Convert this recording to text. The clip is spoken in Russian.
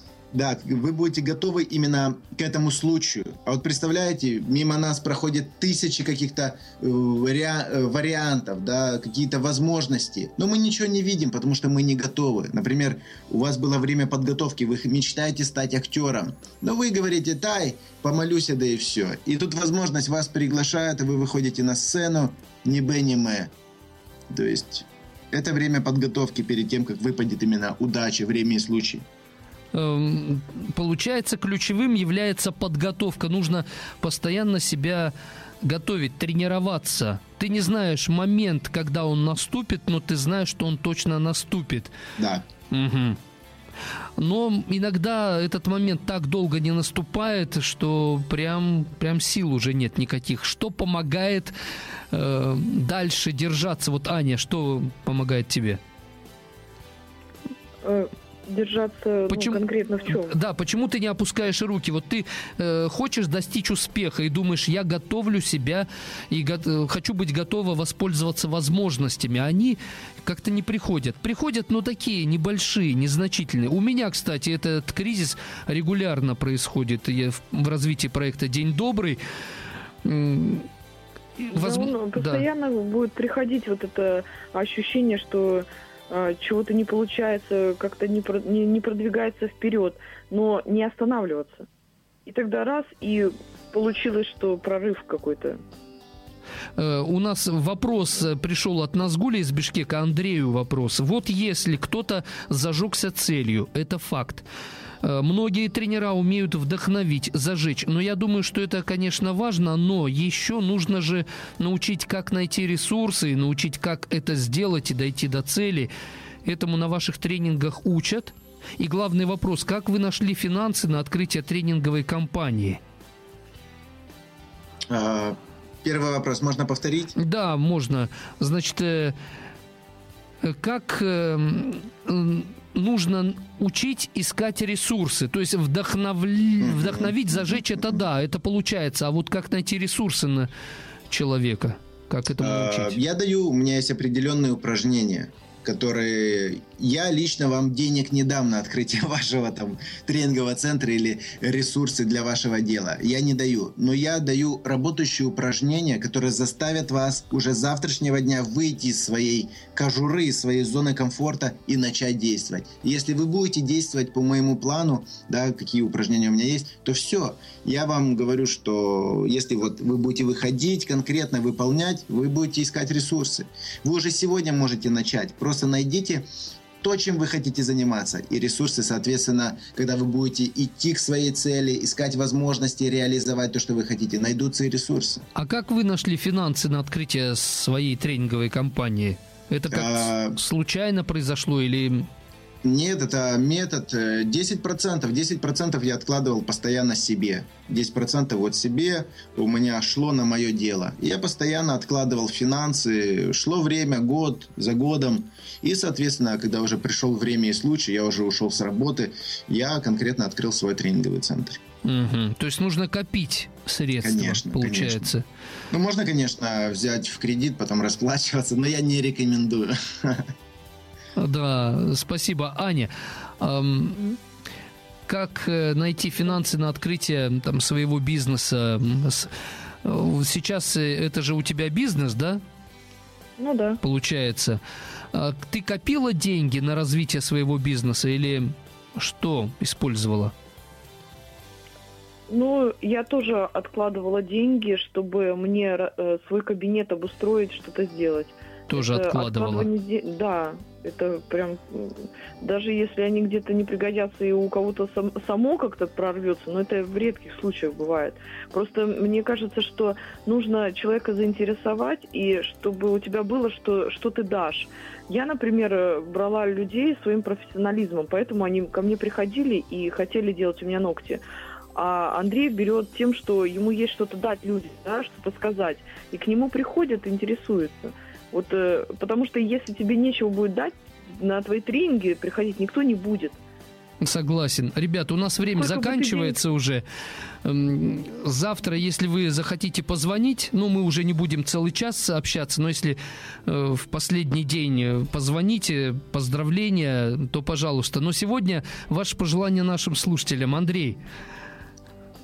да, вы будете готовы именно к этому случаю. А вот представляете, мимо нас проходят тысячи каких-то э, вариа- э, вариантов, да, какие-то возможности, но мы ничего не видим, потому что мы не готовы. Например, у вас было время подготовки, вы мечтаете стать актером, но вы говорите, дай, помолюсь, да и все. И тут возможность вас приглашают, и вы выходите на сцену, ни б, ни мэ. То есть это время подготовки перед тем, как выпадет именно удача, время и случай. Эм, получается, ключевым является подготовка. Нужно постоянно себя готовить, тренироваться. Ты не знаешь момент, когда он наступит, но ты знаешь, что он точно наступит. Да. Угу. Но иногда этот момент так долго не наступает, что прям, прям сил уже нет никаких. Что помогает э, дальше держаться? Вот, Аня, что помогает тебе? Держаться ну, почему, ну, конкретно в чем? Да, почему ты не опускаешь руки? Вот ты э, хочешь достичь успеха и думаешь, я готовлю себя и го- э, хочу быть готова воспользоваться возможностями. Они как-то не приходят. Приходят, но такие небольшие, незначительные. У меня, кстати, этот кризис регулярно происходит я в, в развитии проекта «День добрый». Возможно, да, постоянно да. будет приходить вот это ощущение, что чего-то не получается, как-то не, не, не продвигается вперед, но не останавливаться. И тогда раз, и получилось, что прорыв какой-то. Э, у нас вопрос э, пришел от Назгуля из Бишкека, Андрею вопрос. Вот если кто-то зажегся целью, это факт. Э, многие тренера умеют вдохновить, зажечь. Но я думаю, что это, конечно, важно, но еще нужно же научить, как найти ресурсы, научить, как это сделать и дойти до цели. Этому на ваших тренингах учат. И главный вопрос, как вы нашли финансы на открытие тренинговой компании? А, первый вопрос можно повторить? Да, можно. Значит, э, как э, нужно учить искать ресурсы. То есть вдохнов... вдохновить, зажечь это да, это получается. А вот как найти ресурсы на человека? Как это а, научить? Я даю, у меня есть определенные упражнения которые я лично вам денег не дам на открытие вашего там тренингового центра или ресурсы для вашего дела. Я не даю. Но я даю работающие упражнения, которые заставят вас уже завтрашнего дня выйти из своей кожуры, из своей зоны комфорта и начать действовать. если вы будете действовать по моему плану, да, какие упражнения у меня есть, то все. Я вам говорю, что если вот вы будете выходить, конкретно выполнять, вы будете искать ресурсы. Вы уже сегодня можете начать. Просто найдите то, чем вы хотите заниматься, и ресурсы, соответственно, когда вы будете идти к своей цели, искать возможности реализовать то, что вы хотите, найдутся и ресурсы. А как вы нашли финансы на открытие своей тренинговой компании? Это как а... случайно произошло или Нет, это метод 10%. 10% я откладывал постоянно себе. 10% вот себе у меня шло на мое дело. Я постоянно откладывал финансы. Шло время, год за годом. И, соответственно, когда уже пришел время и случай, я уже ушел с работы, я конкретно открыл свой тренинговый центр. Угу. То есть нужно копить средства, конечно, получается. Конечно. Ну, можно, конечно, взять в кредит, потом расплачиваться, но я не рекомендую. Да, спасибо, Аня. Как э, найти финансы на открытие там, своего бизнеса? Э, сейчас э, это же у тебя бизнес, да? Ну да. Получается. А ты копила деньги на развитие своего бизнеса или что использовала? Ну, я тоже откладывала деньги, чтобы мне свой кабинет обустроить, что-то сделать. Тоже это откладывала? Да, это прям, даже если они где-то не пригодятся и у кого-то сам, само как-то прорвется, но это в редких случаях бывает. Просто мне кажется, что нужно человека заинтересовать, и чтобы у тебя было, что, что ты дашь. Я, например, брала людей своим профессионализмом, поэтому они ко мне приходили и хотели делать у меня ногти. А Андрей берет тем, что ему есть что-то дать людям, да, что-то сказать. И к нему приходят, интересуются. Вот, э, потому что если тебе нечего будет дать, на твои тренинги приходить никто не будет. Согласен. Ребята, у нас время Сколько заканчивается уже. Завтра, если вы захотите позвонить, ну, мы уже не будем целый час общаться, но если э, в последний день позвоните, поздравления, то пожалуйста. Но сегодня ваше пожелание нашим слушателям. Андрей.